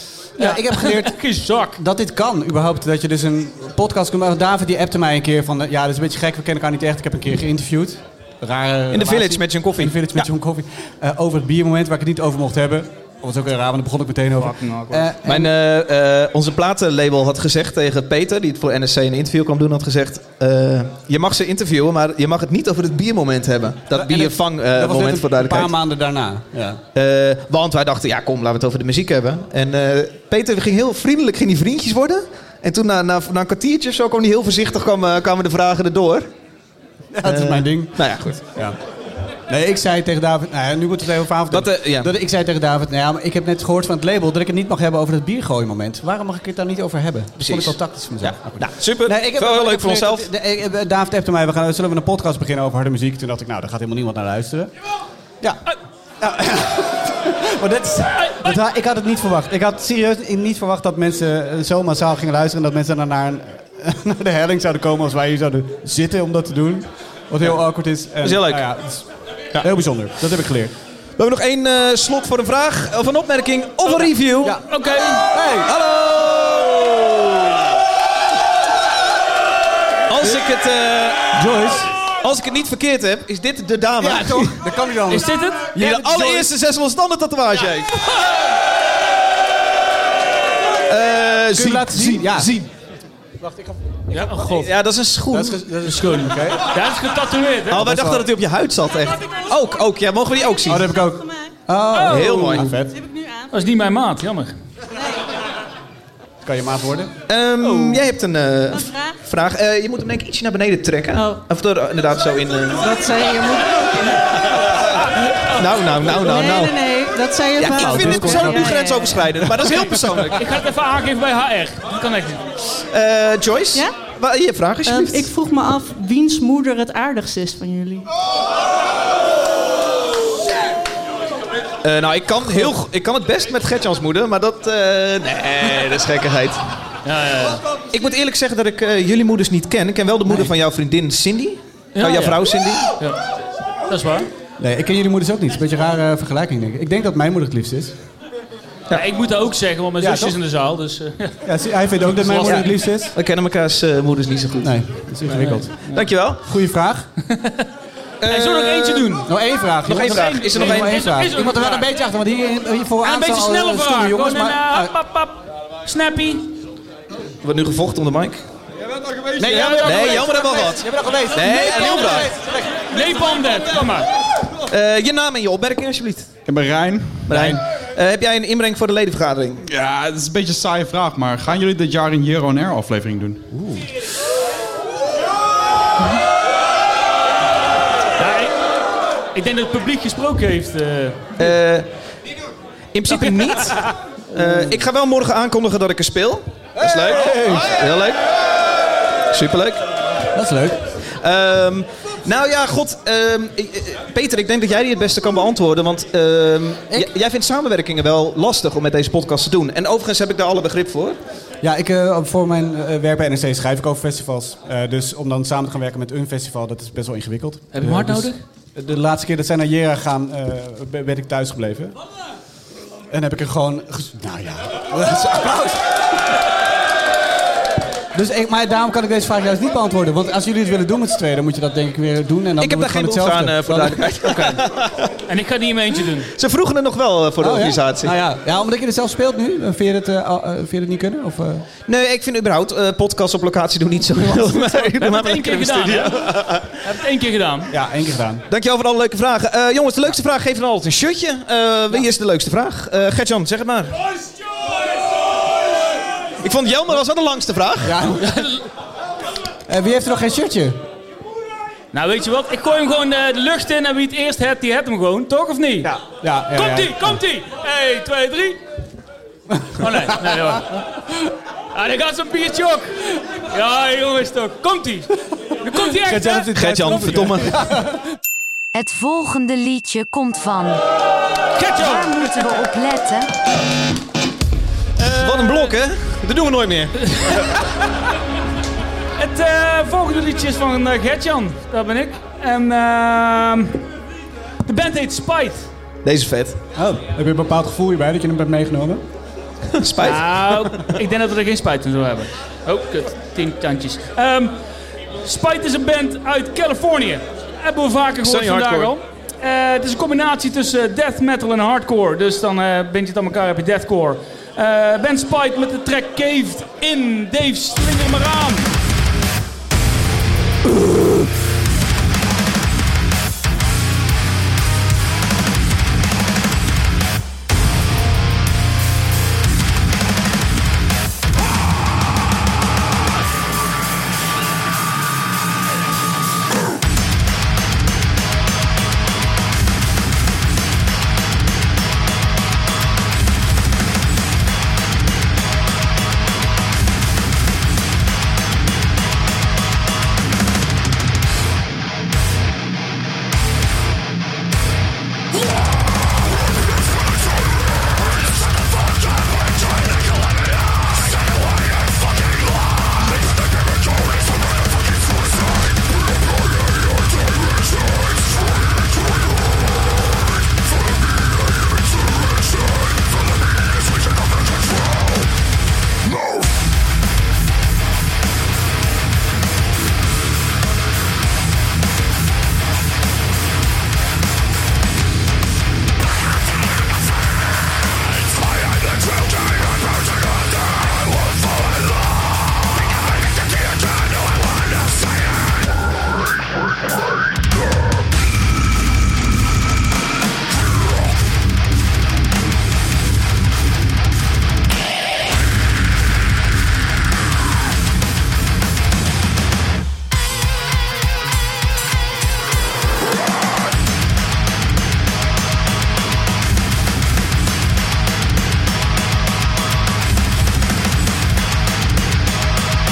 Ja. ik heb geleerd dat dit kan, überhaupt. Dat je dus een podcast kunt maken. David die appte mij een keer van... eh, Ja, dat is een beetje gek, we kennen elkaar niet echt. Ik heb een keer geïnterviewd. Rare relatie. Village met John Coffey. In de Village met John Coffey. Eh, over het biermoment waar ik het niet over mocht hebben. Dat was ook weer raar, want daar begon ik meteen over. Eh, en- Mijn, eh, eh, onze platenlabel had gezegd tegen Peter, die het voor NSC een interview kwam doen, had gezegd: eh, Je mag ze interviewen, maar je mag het niet over het biermoment hebben. Dat dat was net biervangmoment een eh, voor duidelijkheid. paar maanden daarna. Ja. Eh, want wij dachten, ja kom, laten we het over de muziek hebben. En eh, Peter ging heel vriendelijk, ging die vriendjes worden. En toen na, na, na een kwartiertje of zo kwam hij heel voorzichtig, kwam, eh, kwamen de vragen erdoor. Ja, dat is Eh, mijn ding. Nou ja, goed. Ja. Nee, ik zei tegen David... Nou ja, nu wordt het even avond. Wat, eh, ja. dat, ik zei tegen David... Nou ja, maar ik heb net gehoord van het label dat ik het niet mag hebben over het biergooien-moment. Waarom mag ik het daar niet over hebben? Dat vond ik Precies. al tactisch van mezelf. Maar goed. Nou, super. Nee, ik heb- wel heel ik leuk heb voor geleerd onszelf. dat- de- eh, eh, David appte mij, we gaan, zullen we een podcast beginnen over harde muziek? Toen dacht ik, nou, daar gaat helemaal niemand naar luisteren. Ja. Nou, maar dat is, dat wa- ik had het niet verwacht. Ik had serieus niet verwacht dat mensen eh, zo massaal gingen luisteren... en dat mensen dan naar, een- naar de helling zouden komen als wij hier zouden zitten om dat te doen. Wat heel awkward is. En, Dat is heel leuk. nou ja, het is Heel bijzonder. Dat heb ik geleerd. We hebben nog één eh, slot voor een vraag, of een opmerking, of een review. Ja. Oké. Hey, hallo! Als ik het... eh, Als ik het niet verkeerd heb, is dit de dame. Ja, toch? Dat kan niet anders. Is dit het? Die de allereerste zes losstanden tatoeage heeft. Eh, Kun je zien, laten zien, zien? Ja. zien. Ja, oh god. Ja, dat is een schoen. Dat is, dat is schoon, oké? Ja, dat is getatoeëerd, hè? oh, wij dachten dat hij op je huid zat, echt. Ook, ook. Ja, mogen we die ook zien? Oh, dat heb ik ook. Oh, Heel mooi. Ah, vet. Dat is niet mijn maat, jammer. Kan je maat worden? Ehm, Oh. Jij hebt een eh, vraag. Eh, je moet hem denk ik ietsje naar beneden trekken. Of er, eh, inderdaad zo in... eh, Dat Oh. zei je Nou, nou, nou, nou, nou. Nee, nee, nee. Dat zei je Ja, ik fout. vind dit persoonlijk nu Ja, ja, ja. grensoverschrijdend, maar dat is heel persoonlijk. Ik ga het even aangeven bij HR. Dat kan echt niet. Eh, Joyce, Ja? wa- je vraag alsjeblieft. Ehm, ik vroeg me af wiens moeder het aardigste is van jullie. Eh, nou, ik kan, heel, go- ik kan het best met Gertjans moeder, maar dat... eh, nee, dat is gekkigheid. Ik moet eerlijk zeggen dat ik eh, jullie moeders niet ken. Ik ken wel de moeder van jouw vriendin Cindy. Ja, nou, jouw ja. vrouw Cindy. Dat is waar. Nee, ik ken jullie moeders ook niet. Beetje rare vergelijking, denk ik. Ik denk dat mijn moeder het liefst is. Ja, ik moet dat ook zeggen, want mijn Ja, zusje is toch? in de zaal. Dus, eh, ja. Ja, zie- hij vindt ook dat mijn moeder het liefst is. We kennen mekaars eh, moeders niet zo goed. Nee, dat is ingewikkeld. Dankjewel. Eh, Goeie vraag. Eh, Hey, zullen we nog eentje doen? Nog één vraag. Nog één jongens. vraag. Is er nog Nog één? één Is er- vraag. is er Ik moet er wel een een beetje achter, want hier, hiervoor En een beetje snelle vraag. eh, Jongens, maar... eh, pap, pap. Snappy. Er Wordt nu gevochten onder Mike? Nee, Ja, jammer. nee, jammer hebben we al wat. Je bent al geweest. Nee, eh, een heel vraag. Nee, Bandit. Kom maar. Eh, je naam en je opmerking alsjeblieft. Ik ben Rijn. Marijn, eh, heb jij een inbreng voor de ledenvergadering? Ja, het is een beetje een saaie vraag, maar gaan jullie dit jaar een Year on Air aflevering doen? Ja, ik, ik denk dat het publiek gesproken heeft. eh. Eh, in principe niet. Eh, ik ga wel morgen aankondigen dat ik er speel. Dat is leuk. Heel leuk. Superleuk. Ah, Dat is leuk. Ehm, nou ja, god. ehm, ik- eh, Peter, ik denk dat jij die het beste kan beantwoorden. Want ehm, j- jij vindt samenwerkingen wel lastig om met deze podcast te doen. En overigens heb ik daar alle begrip voor. Ja, ik, eh, voor mijn eh, werk bij NRC schrijf ik over festivals. Eh, dus om dan samen te gaan werken met een festival, dat is best wel ingewikkeld. Heb je hem hard nodig? De laatste keer dat zij naar Jera gaan, eh, ben- ben ik thuis gebleven. En heb ik er gewoon... ges- Nou ja. Dat is applaus. Dus ik, maar daarom kan ik deze vraag juist niet beantwoorden. Want als jullie het willen doen met z'n tweeën, dan moet je dat denk ik weer doen. En dan ik heb doen we daar geen het behoefte gewoon aan eh, voor hetzelfde. Dan- duidelijkheid. En ik ga niet in mijn eentje doen. Ze vroegen het nog wel eh, voor de Oh, ja? organisatie. Nou ja. ja, omdat je het zelf speelt nu. eh, Vind je het, eh, al- eh, vind je het niet kunnen? Of, eh? Nee, ik vind überhaupt eh podcasts op locatie doen niet zo heel erg mee. Doe maar Heb het één lekker keer in de gedaan, hè? studio. Heb het één keer gedaan. Ja, één keer gedaan. Dankjewel voor alle leuke vragen. Eh, jongens, de leukste vraag geeft dan altijd een shirtje. Eh, wie is de leukste vraag? Eh Gertjan, zeg het maar. Ik vond Jelmer was wel de langste vraag. Ja. Eh, wie heeft er nog geen shirtje? Nou, weet je wat? Ik gooi hem gewoon eh, de lucht in en wie het eerst hebt, die hebt hem gewoon. Toch of niet? Ja. ja, ja, ja. Komt-ie, komt-ie. 1, 2, 3. Oh nee, nee hoor. Ah, daar gaat zo'n biertje ook. Ja, jongens toch. Komt-ie. Dan komt-ie echt, hè? Gertjan, verdomme. Het volgende liedje komt van. Gertjan. Daar moeten we op letten. Wat een blok, hè? Dat doen we nooit meer. Het eh, volgende liedje is van eh, Gertjan. Dat ben ik. En ehm de band heet Spite. Deze is vet. Oh, heb je een bepaald gevoel hierbij dat je hem hebt meegenomen? Spijt? Nou, ik denk dat we er geen spijt van zullen hebben. Oh, kut. Tien tandjes. Ehm, Spijt is een band uit Californië. Hebben we vaker gehoord Sunny vandaag hardcore. al. Eh, het is een combinatie tussen eh, death metal en hardcore. Dus dan eh bind je het aan elkaar, heb je deathcore. Eh ben Spijt met de track Caved In. Dave, slinger maar aan.